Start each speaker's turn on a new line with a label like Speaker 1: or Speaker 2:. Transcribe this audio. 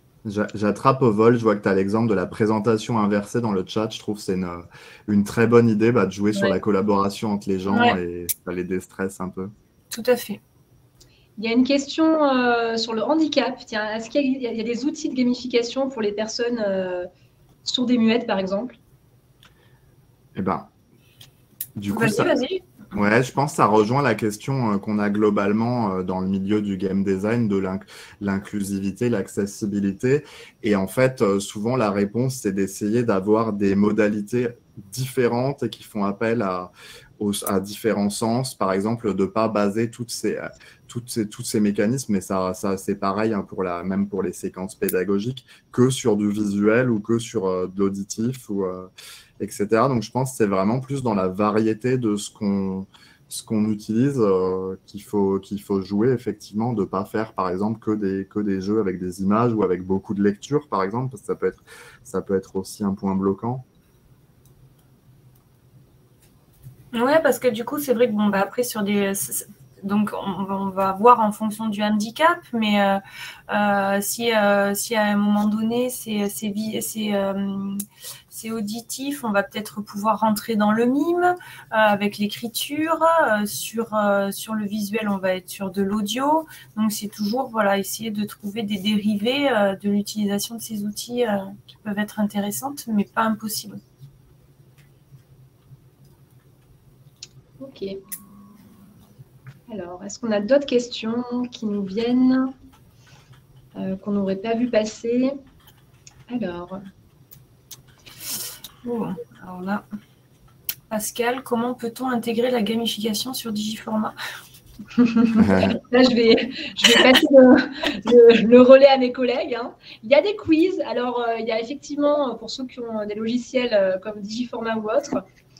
Speaker 1: J'attrape au vol, je vois que tu as l'exemple de la présentation inversée dans le chat. Je trouve que c'est une, très bonne idée bah, de jouer sur la collaboration entre les gens et ça les déstresse un peu.
Speaker 2: Tout à fait.
Speaker 3: Il y a une question euh, sur le handicap. Tiens, est-ce qu'il y, a des outils de gamification pour les personnes euh, sourdes et muettes, par exemple?
Speaker 1: Eh bien, du coup,
Speaker 2: vas-y, vas-y.
Speaker 1: Ouais, je pense que ça rejoint la question euh, qu'on a globalement euh, dans le milieu du game design de l'inclusivité, l'accessibilité. Et en fait, euh, souvent, la réponse, c'est d'essayer d'avoir des modalités différentes et qui font appel à, à différents sens. Par exemple, de ne pas baser toutes ces, toutes ces, tous ces mécanismes, mais ça, ça c'est pareil hein, pour la, même pour les séquences pédagogiques, que sur du visuel ou que sur de l'auditif. ou etc. Donc je pense que c'est vraiment plus dans la variété de ce qu'on ce qu'on utilise euh, qu'il faut, qu'il faut jouer, effectivement, de ne pas faire, par exemple, que des, que des jeux avec des images ou avec beaucoup de lecture, par exemple, parce que ça peut être, ça peut être aussi un point bloquant.
Speaker 2: Oui, parce que du coup, c'est vrai que bon, bah, après, sur des. Donc, on, va voir en fonction du handicap, mais euh, euh, si, si, à un moment donné, c'est c'est auditif, on va peut-être pouvoir rentrer dans le mime euh, avec l'écriture. Euh, sur, euh, sur le visuel, on va être sur de l'audio. Donc c'est toujours voilà, essayer de trouver des dérivés de l'utilisation de ces outils qui peuvent être intéressantes, mais pas impossibles.
Speaker 3: Ok. Alors, est-ce qu'on a d'autres questions qui nous viennent, qu'on n'aurait pas vu passer? Alors,
Speaker 2: alors là, Pascal, comment peut-on intégrer la gamification sur Digiformat?
Speaker 3: Là, je vais, je vais passer le, relais à mes collègues. Hein. Il y a des quiz. Alors, euh, il y a effectivement, pour ceux qui ont des logiciels euh, comme Digiformat ou autre, euh,